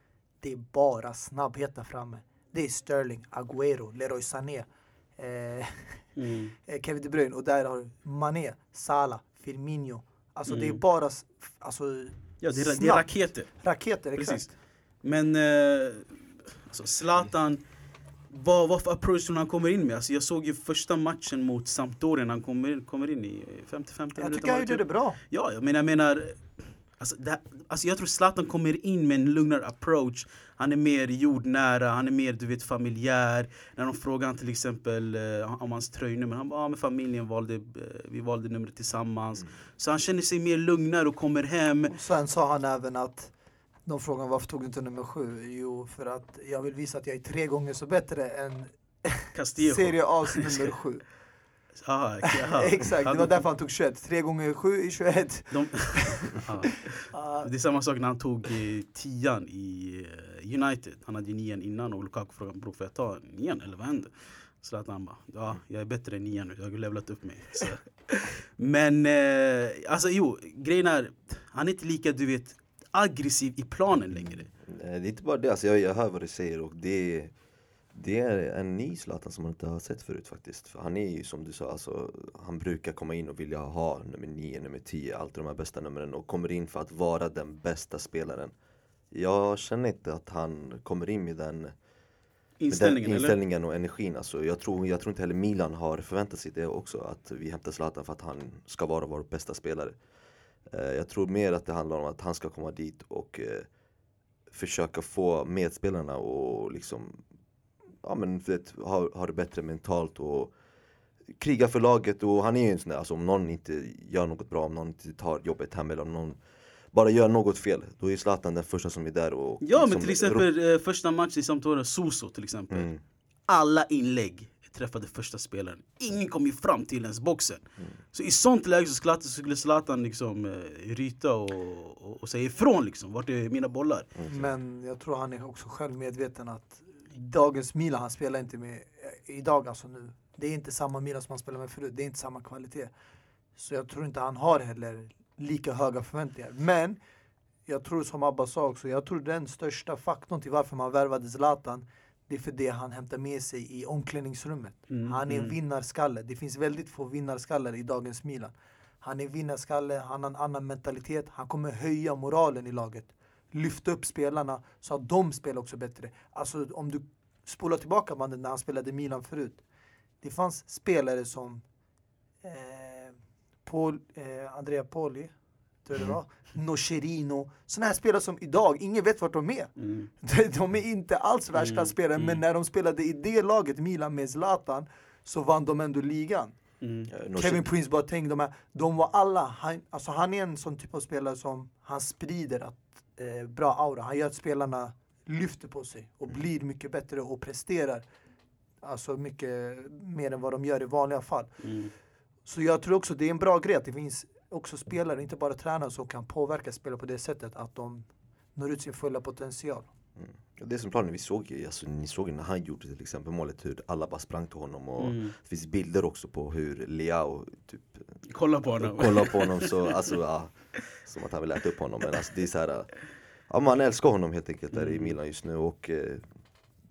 det är bara snabbhet där framme. Det är Sterling, Agüero, Leroy Sané, eh, Mm. eh, Kevin De Bruyne och där har du Mané, Salah, Firmino. Alltså det är Mm. bara alltså, Ja, det är, det är snabbt. raketer. raketer. Precis. Exakt. Men eh, alltså Zlatan, vad, vad för approach som han kommer in med? Alltså jag såg ju första matchen mot Sampdoria när han kommer in, kommer in i 55 Jag minuter. tycker han det gjorde det typ. bra. Ja, jag menar, jag menar alltså, det, alltså jag tror Zlatan kommer in med en lugnare approach. Han är mer jordnära, han är mer du vet familjär. När de frågar han till exempel eh, om hans tröjnummer, han bara ah, men familjen valde, eh, vi valde numret tillsammans. Så han känner sig mer lugnare och kommer hem. Och sen sa han även att de frågade varför tog du inte nummer sju? Jo, för att jag vill visa att jag är tre gånger så bättre än. Serie A's nummer sju. Aha, okej, aha. Exakt, det Han- var därför han tog 21. Tre gånger sju är 21. De, ja. Ah, Det är samma sak när han tog eh, tian i eh, United. Han hade ju nian innan och Lukaku frågade bror får jag ta nian eller vad händer? Zlatan bara ja jag är bättre än nian nu, jag har levlat upp mig. Så. Men eh, alltså jo, grejen är han är inte lika du vet aggressiv i planen längre. Nej, det är inte bara det, alltså jag, jag hör vad du säger och det, det är en ny Zlatan som man inte har sett förut faktiskt. För han är ju som du sa, alltså, han brukar komma in och vilja ha nummer 9, nummer 10, alltid de här bästa numren och kommer in för att vara den bästa spelaren. Jag känner inte att han kommer in med den, med Inställningen den eller? inställningen och energin. Alltså, jag, tror, jag tror inte heller Milan har förväntat sig det också, att vi hämtar Zlatan för att han ska vara vår bästa spelare. Eh, jag tror mer att det handlar om att han ska komma dit och eh, försöka få medspelarna och liksom ja, men, vet, ha, ha det bättre mentalt och kriga för laget och han är ju en sån där, alltså om någon inte gör något bra, om någon inte tar jobbet hem eller om någon bara gör något fel, då är Zlatan den första som är där och Ja men liksom till exempel eh, första matchen i Sampdoria, Soso till exempel. Mm. Alla inlägg träffade första spelaren. Ingen kom ju fram till ens boxen. Mm. Så i sånt läge så skulle, skulle Zlatan liksom eh, ryta och, och, och säga ifrån liksom. Vart är mina bollar? Men jag tror han är också själv medveten att dagens Milan, han spelar inte med, eh, idag alltså nu, det är inte samma Milan som han spelade med förut, det är inte samma kvalitet. Så jag tror inte han har heller lika höga förväntningar. Men jag tror som Abba sa också, jag tror den största faktorn till varför man värvade Zlatan, det är för det han hämtar med sig i omklädningsrummet. Mm, han är en mm. vinnarskalle. Det finns väldigt få vinnarskallar i dagens Milan. Han är vinnarskalle, han har en annan mentalitet. Han kommer höja moralen i laget. Lyfta upp spelarna så att de spelar också bättre. Alltså om du spolar tillbaka bandet när han spelade Milan förut. Det fanns spelare som eh, Paul, eh, Andrea Poli, tror jag det var, Nocerino. Sådana här spelare som idag, ingen vet vart de är. Mm. De, de är inte alls världsklasspelare, mm. men när de spelade i det laget, Milan med Zlatan, så vann de ändå ligan. Mm. Kevin Prince Boateng, de, här, de var alla, han, alltså han är en sån typ av spelare som han sprider att, eh, bra aura. Han gör att spelarna lyfter på sig och blir mycket bättre och presterar. Alltså mycket mer än vad de gör i vanliga fall. Mm. Så jag tror också det är en bra grej att det finns också spelare, inte bara tränare, som kan påverka spelare på det sättet att de når ut sin fulla potential. Ja, Det är som planen, vi såg ju, alltså, ni såg när han gjorde till exempel målet hur alla bara sprang till honom och Mm. det finns bilder också på hur Leao typ Kolla på honom. kollar på honom så, alltså ja, som att han vill äta upp honom men alltså det är så här, ja man älskar honom helt enkelt där i Milan just nu och eh,